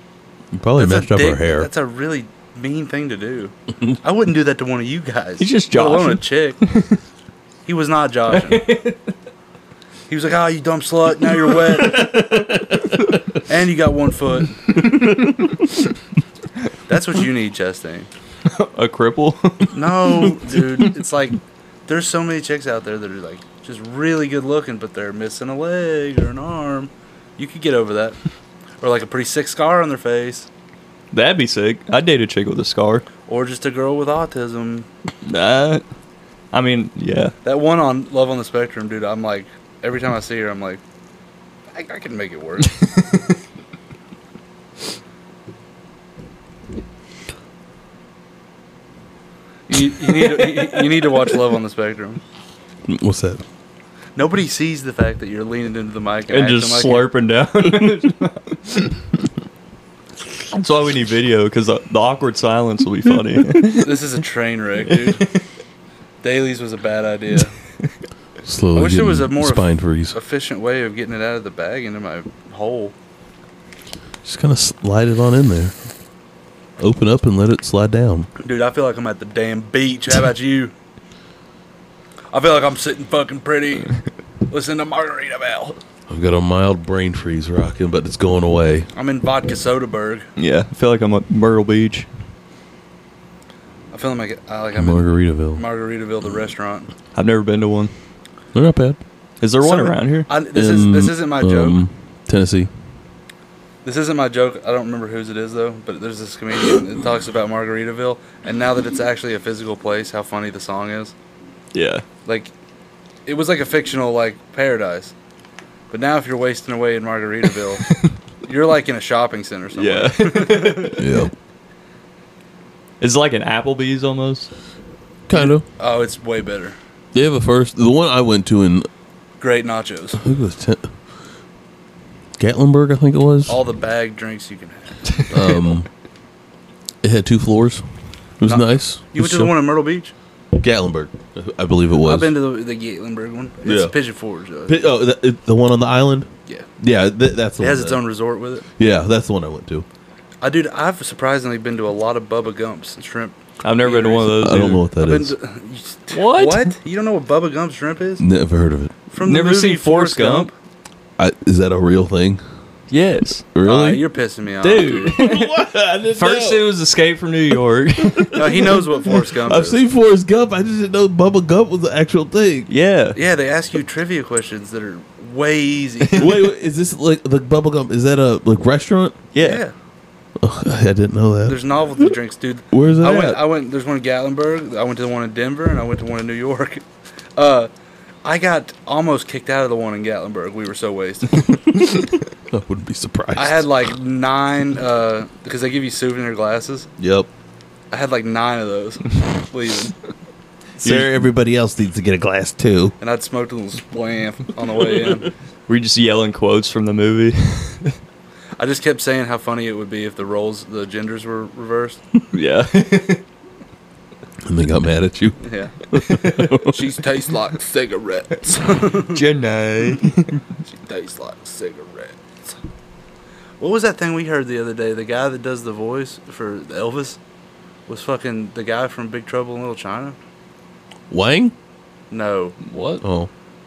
You probably That's a messed up her dick- hair. That's a really mean thing to do. I wouldn't do that to one of you guys. He's just let alone a joshing. chick. he was not joshing. He was like, "Ah, you dumb slut! Now you're wet, and you got one foot." That's what you need, Chastain. A cripple? No, dude, it's like there's so many chicks out there that are like just really good looking, but they're missing a leg or an arm. You could get over that, or like a pretty sick scar on their face, That'd be sick. I'd date a chick with a scar. or just a girl with autism. Uh, I mean, yeah. That one on Love on the Spectrum, dude. I'm like, every time I see her, I'm like, I, I can make it work. you, you need to, you, you need to watch Love on the Spectrum. What's that? Nobody sees the fact that you're leaning into the mic and, And acting just like it. slurping down. That's why we need video, because the, the awkward silence will be funny. This is a train wreck, dude. Dailies was a bad idea. Slowly. I wish there was getting a more- spine freeze. Efficient way of getting it out of the bag into my hole. Just kind of slide it on in there. Open up and let it slide down. Dude, I feel like I'm at the damn beach. How about you? I feel like I'm sitting fucking pretty. Listen to Margarita Bell. I've got a mild brain freeze rocking, but it's going away. I'm in Vodka Soderberg. yeah, I feel like I'm at Myrtle Beach. I feel like, I, like I'm Margaritaville. in Margaritaville, the restaurant. I've never been to one. They're not bad. Is there one Some- around here? I, this, is, this In, isn't my joke. um, Tennessee. This isn't my joke. I don't remember whose it is, though, but there's this comedian that talks about Margaritaville. And now that it's actually a physical place, how funny the song is. Yeah. Like, it was like a fictional, like, paradise. But now if you're wasting away in Margaritaville, you're like in a shopping center somewhere. Yeah. Yeah. it's like an Applebee's almost. Kind of. Oh, it's way better. They have a first. The one I went to in Great nachos. I think it was ten, Gatlinburg, I think it was. All the bag drinks you can have. um, it had two floors. It was Not- nice. You went to the one in Myrtle Beach? in Gatlinburg, I believe it was. I've been to the, the Gatlinburg one. It's Yeah. Pigeon Forge, though. Pi- oh, the, it- the one on the island. yeah. Yeah, th- that's the It one has its that- own resort with it. Yeah, that's the one I went to. I dude, I've surprisingly been to a lot of Bubba Gump's shrimp. I've never been to one of those. I don't either. know what that I've been is. to- you s- What? What? You don't know what Bubba Gump shrimp is? Never heard of it. From Never seen Forrest Gump? I, is that a real thing? Yes. Really? Really? you're pissing me off, Dude. what? I didn't First, know. it was Escape from New York. No, he knows what Forrest Gump I've is. seen Forrest Gump. I just didn't know Bubba Gump was the actual thing. yeah. yeah, they ask you trivia questions that are way easy. wait, wait, is this like the Bubba Gump? Is that a like restaurant? yeah, Ugh, I didn't know that. there's novelty drinks, dude. Where's that? I went. I went. There's one in Gatlinburg. I went to the one in Denver, and I went to one in New York. Uh, I got almost kicked out of the one in Gatlinburg. We were so wasted. I wouldn't be surprised. I had like nine uh, because they give you souvenir glasses. Yep. I had like nine of those leaving, Sir, everybody else needs to get a glass too. and I'd smoked a little splamp on the way in. We're just yelling quotes from the movie. I just kept saying how funny it would be if the roles, the genders were reversed. yeah. And they got mad at you. Yeah, she's tastes like cigarettes. Jenny. tastes like cigarettes. What was that thing we heard the other day? The guy that does the voice for Elvis was fucking the guy from Big Trouble in Little China. Wang? No, What? Oh.